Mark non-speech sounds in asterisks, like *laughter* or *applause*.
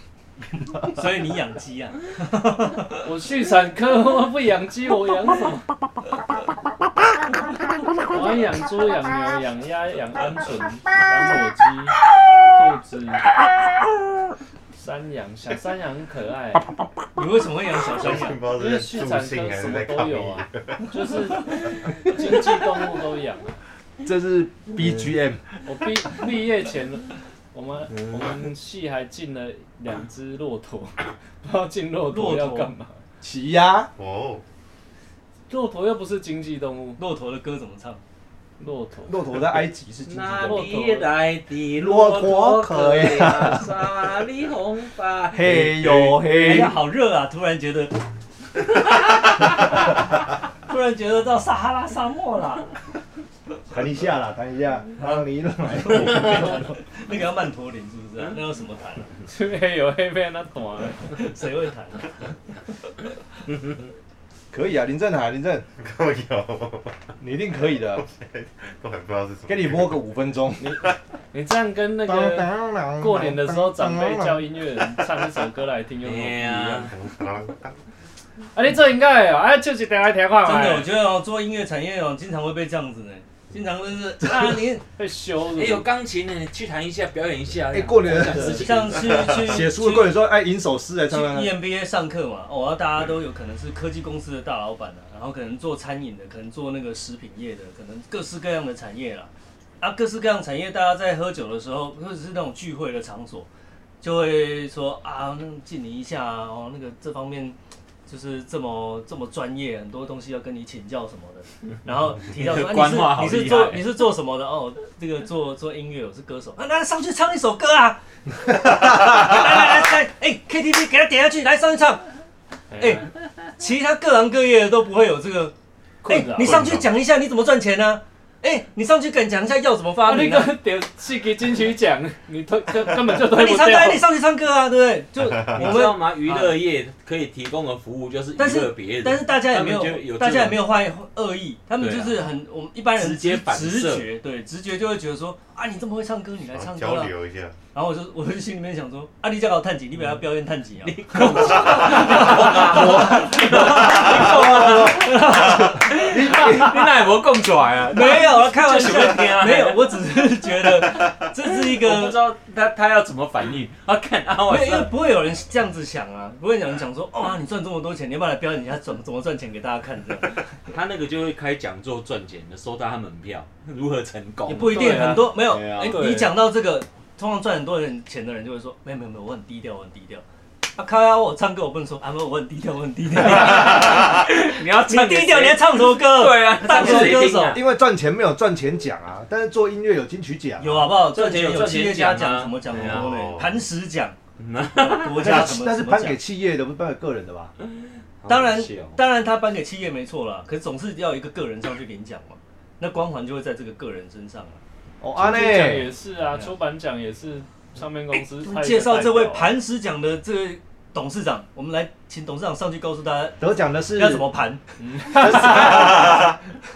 所以你养鸡啊？我去产科，我不养鸡，我养什么？我要养猪、养牛、养鸭、养鹌鹑、养火鸡、兔子、山羊。小山羊很可爱，你为什么会养小山最近羊？不知道因为是去在产科助兴还什是么在都抗议有。啊，就是经济动物都养。这是 BGM，我毕毕业前，我们我们系还进了两只骆驼， *coughs* 不知道进骆驼要干嘛。起鸭。哦，骆驼又不是经济动物。 *laughs* 骆驼的歌怎么唱？骆驼，骆驼在埃及是几只那的？里啊 *laughs* 来的骆骆驼驼可可以以啊，沙里红吧。嘿呦哎嘿呀，，好热啊！突然觉 *laughs* 得，突然觉得到撒哈拉沙漠啦。弹一下啦，弹一下，让你一来。那个要曼陀林是不是嗯啊、那要什么弹啊？黑有黑被那短，谁会 *laughs* 弹啊？可以啊，林振海，林振，够有，你一定可以的，根 *laughs* 本不知道是什么。给你播个五分钟。你这样跟那个过年的时候长辈叫音乐人唱一首歌来听有什么不一哎样？呀，啊，你做应该的哦，啊，就是等来听看啊真的，我嘛，觉得哦，做音乐产业哦，经常会被这样子呢。经常 *laughs* 就是啊，你会羞辱哎，有钢琴呢，去弹一下，表演一下。哎，过年的像 *laughs* 去去写书的过年说，哎，吟首诗来去 E 唱唱看。 EMBA 上课嘛，哦，然后大家都有可能是科技公司的大老板啊，然后可能做餐饮的，可能做那个食品业的，可能各式各样的产业啦。啊，各式各样产业，大家在喝酒的时候，或者是那种聚会的场所，就会说啊，那敬你一下啊，哦，那个这方面就是这么这么专业，很多东西要跟你请教什么的。然后提到说，官话啊、好你是你是厉做害你是做什么的？哦，这个做做音乐，我是歌手。啊，那上去唱一首歌啊！来来来来，哎、k t v 给他点下去，来上去唱。哎哎、其他各行各业的都不会有这个。哎、困扰你。上去讲一下你怎么赚钱呢、哎、你上去敢讲一下药怎么发啊，那明啊？个点戏给金曲奖，你推根根本就啊推你不唱歌，掉哎。你上去唱歌啊，对不对？就你我知道们，吗？娱乐业可以提供的服务就是娱但是乐别人，但是大家也没他们就有这有，种大家也没有坏恶意，他们对就啊是很我们一般人直接反射直觉，对直觉就会觉得说啊，你这么会唱歌，你来唱歌交了。流一下，然后我就我就心里面想说，啊，你这搞探景，你不嗯要表演探景啊。 *laughs* 你哪有共出来啊？没有啊，开玩笑就是这，样没有，我只是觉得这是一我不个知道他他要怎么反应。啊，看啊，我没有，因为是不会有人这样子想啊，不会有人讲说，哇，你赚这么多钱，你要不要来表演一下怎么怎么赚钱给大家看？这样他那个就会开讲座赚钱的，收到他门票， *laughs* 如何成功？也不一定，对啊很多没有。对啊哎对你讲到这个，通常赚很多人钱的人就会说，没有没有没有，我很低调，我很低调。啊，靠啊！我唱歌我不能说啊，没有我很低调，我很低调。你 *laughs* 要你唱给低调，你谁还唱什么歌？对啊，大唱学给谁歌听手啊？因为赚钱没有赚钱奖啊，但是做音乐有金曲奖。 *laughs* 有好啊不好？赚赚钱钱有有企业家赚钱奖啊奖，什么奖很多对啊嘞？磐石 *laughs* 奖、嗯啊国家但什是么？但是什么颁奖给企业的，不是颁给个人的吧？当然好笑哦当然他颁给企业没错啦，可是总是要有一个个人上去领奖嘛，那光环就会在这个个人身上了。哦，阿金曲奖内也是啊，出版奖也是唱片公司派的代表啊。介绍这位磐石奖的这位董事长，我们来请董事长上去告诉大家得奖的是要怎么盘，